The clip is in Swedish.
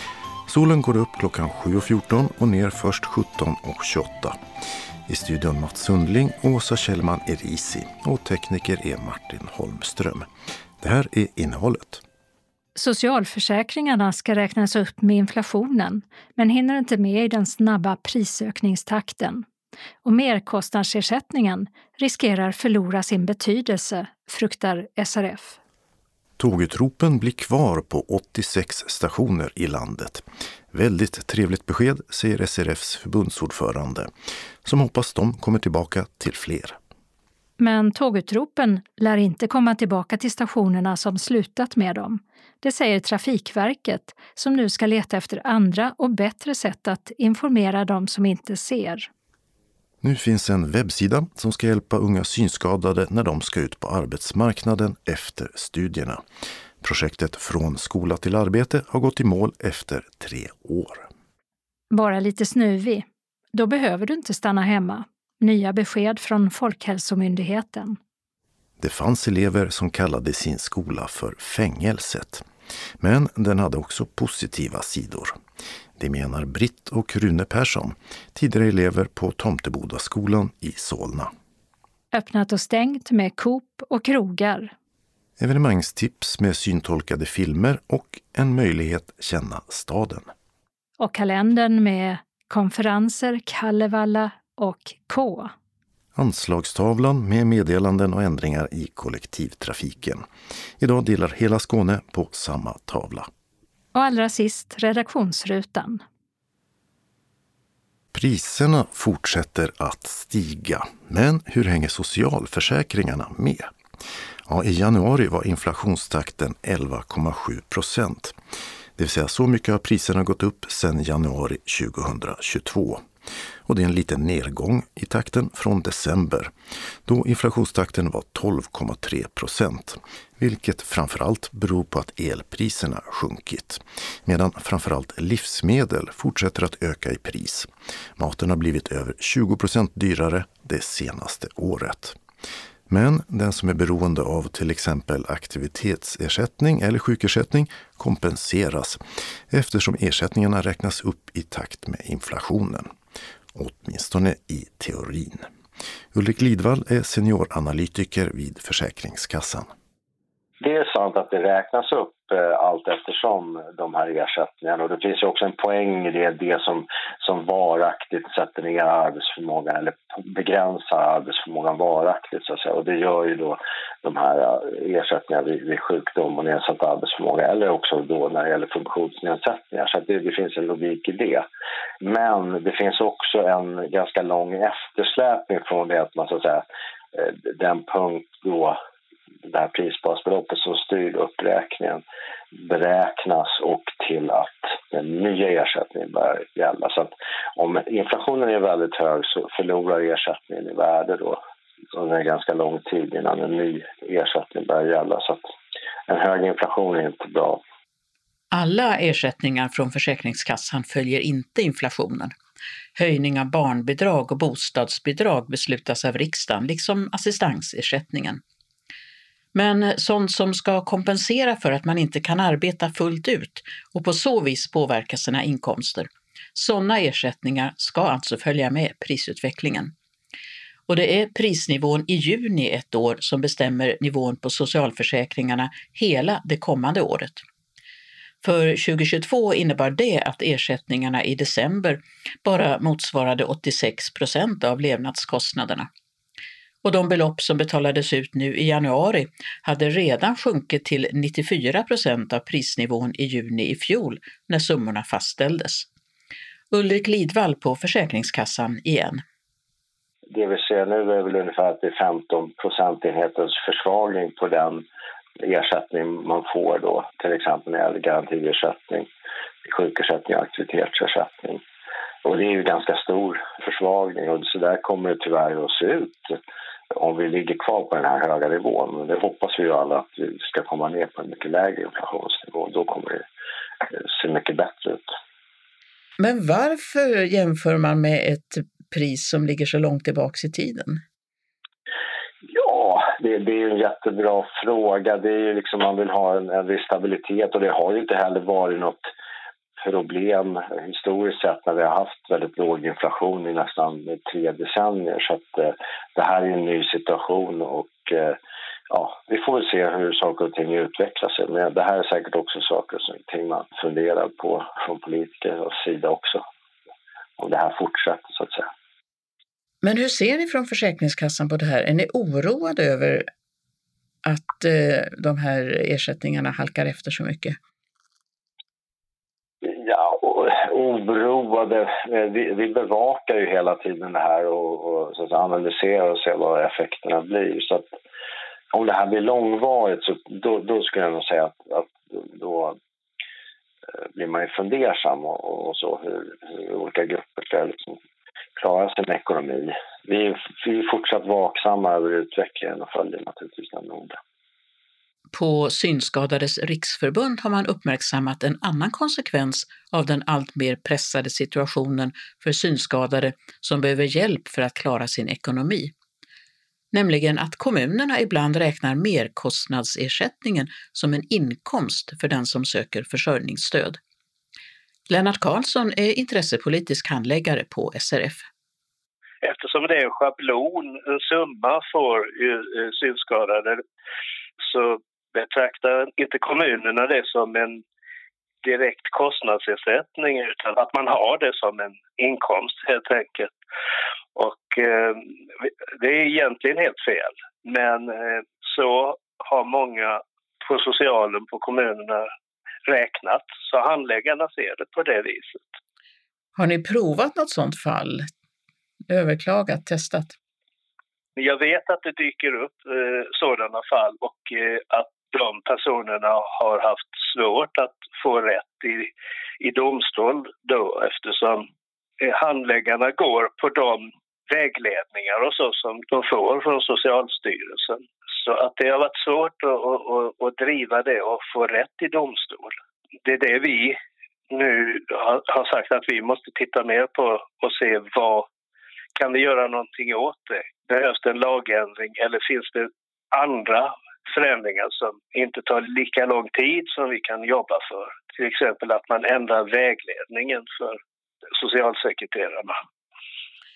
Solen går upp klockan 7.14 och ner först 17.28. I studion Mats Sundling, Åsa Kjellman Erisi och tekniker är Martin Holmström. Det här är innehållet. Socialförsäkringarna ska räknas upp med inflationen men hinner inte med i den snabba prisökningstakten. Och merkostnadsersättningen riskerar förlora sin betydelse, fruktar SRF. Tågutropen blir kvar på 86 stationer i landet. Väldigt trevligt besked, säger SRFs förbundsordförande, som hoppas de kommer tillbaka till fler. Men tågutropen lär inte komma tillbaka till stationerna som slutat med dem. Det säger Trafikverket som nu ska leta efter andra och bättre sätt att informera de som inte ser. Nu finns en webbsida som ska hjälpa unga synskadade när de ska ut på arbetsmarknaden efter studierna. Projektet Från skola till arbete har gått i mål efter tre år. Bara lite snuvig? Då behöver du inte stanna hemma. Nya besked från Folkhälsomyndigheten. Det fanns elever som kallade sin skola för fängelset. Men den hade också positiva sidor. Det menar Britt och Rune Persson, tidigare elever på Tomtebodaskolan i Solna. Öppnat och stängt med Coop och krogar. Evenemangstips med syntolkade filmer och en möjlighet känna staden. Och kalendern med konferenser, Kallevalla och K. Anslagstavlan med meddelanden och ändringar i kollektivtrafiken. Idag delar hela Skåne på samma tavla. Och allra sist redaktionsrutan. Priserna fortsätter att stiga. Men hur hänger socialförsäkringarna med? Ja, I januari var inflationstakten 11,7 procent. Det vill säga så mycket har priserna gått upp sedan januari 2022 och det är en liten nedgång i takten från december då inflationstakten var 12,3 procent, vilket framförallt beror på att elpriserna sjunkit, medan framförallt livsmedel fortsätter att öka i pris. Maten har blivit över 20 procent dyrare det senaste året. Men den som är beroende av till exempel aktivitetsersättning eller sjukersättning kompenseras eftersom ersättningarna räknas upp i takt med inflationen åtminstone i teorin. Ulrik Lidvall är senioranalytiker vid Försäkringskassan. Det är sant att det räknas upp eh, allt eftersom de här ersättningarna. Och det finns ju också en poäng i det, det som, som varaktigt sätter ner arbetsförmågan eller begränsar arbetsförmågan varaktigt. Så att säga. Och det gör ju då de här eh, ersättningarna vid, vid sjukdom och nedsatt arbetsförmåga eller också då när det gäller funktionsnedsättningar. Så det, det, finns en logik i det. Men det finns också en ganska lång eftersläpning från det att man så att säga eh, den punkt då det här prisbasbeloppet som styr uppräkningen beräknas och till att den nya ersättningen börjar gälla. Så att om inflationen är väldigt hög så förlorar ersättningen i värde då under en ganska lång tid innan en ny ersättning börjar gälla. Så att en hög inflation är inte bra. Alla ersättningar från Försäkringskassan följer inte inflationen. Höjning av barnbidrag och bostadsbidrag beslutas av riksdagen, liksom assistansersättningen. Men eh, sånt som ska kompensera för att man inte kan arbeta fullt ut och på så vis påverka sina inkomster. Sådana ersättningar ska alltså följa med prisutvecklingen. Och det är prisnivån i juni ett år som bestämmer nivån på socialförsäkringarna hela det kommande året. För 2022 innebar det att ersättningarna i december bara motsvarade 86 procent av levnadskostnaderna och de belopp som betalades ut nu i januari hade redan sjunkit till 94 procent av prisnivån i juni i fjol när summorna fastställdes. Ulrik Lidvall på Försäkringskassan igen. Det vi ser nu är väl ungefär att det är 15 procentenhetens försvagning på den ersättning man får då, till exempel när det gäller garantiersättning, sjukersättning och aktivitetsersättning. Och det är ju ganska stor försvagning och så där kommer det tyvärr att se ut om vi ligger kvar på den här höga nivån. Men det hoppas vi ju alla att vi ska komma ner på en mycket lägre inflationsnivå. Då kommer det eh, se mycket bättre ut. Men varför jämför man med ett pris som ligger så långt tillbaks i tiden? Ja, det, det är en jättebra fråga. Det är ju liksom man vill ha en, en viss stabilitet och det har ju inte heller varit något problem historiskt sett när vi har haft väldigt låg inflation i nästan tre decennier. Så att, eh, det här är en ny situation och eh, ja, vi får väl se hur saker och ting utvecklar sig. Men det här är säkert också saker och ting man funderar på från politikers sida också. Om det här fortsätter så att säga. Men hur ser ni från Försäkringskassan på det här? Är ni oroade över att eh, de här ersättningarna halkar efter så mycket? Ja, oroade. Eh, vi, vi bevakar ju hela tiden det här och, och så att analyserar och ser vad effekterna blir. Så att om det här blir långvarigt så då, då skulle jag nog säga att, att då eh, blir man ju fundersam och, och så hur, hur, olika grupper ska liksom klara sin ekonomi. Vi, vi är fortsatt vaksamma över utvecklingen och följer naturligtvis den noga. På Synskadades riksförbund har man uppmärksammat en annan konsekvens av den alltmer pressade situationen för synskadade som behöver hjälp för att klara sin ekonomi. Nämligen att kommunerna ibland räknar merkostnadsersättningen som en inkomst för den som söker försörjningsstöd. Lennart Karlsson är intressepolitisk handläggare på SRF. Eftersom det är en schablon, en summa för eh, eh, synskadade, så betraktar inte kommunerna det som en direkt kostnadsersättning utan att man har det som en inkomst helt enkelt. Och eh, det är egentligen helt fel. Men eh, så har många på socialen på kommunerna räknat. Så handläggarna ser det på det viset. Har ni provat något sådant fall? Överklagat, testat? Jag vet att det dyker upp eh, sådana fall och eh, att de personerna har haft svårt att få rätt i, i domstol då eftersom eh, handläggarna går på de vägledningar och så som de får från Socialstyrelsen. Så att det har varit svårt att, att, att driva det och få rätt i domstol. Det är det vi nu har sagt att vi måste titta mer på och se vad kan vi göra någonting åt det? Behövs det en lagändring eller finns det andra förändringar som inte tar lika lång tid som vi kan jobba för? Till exempel att man ändrar vägledningen för socialsekreterarna.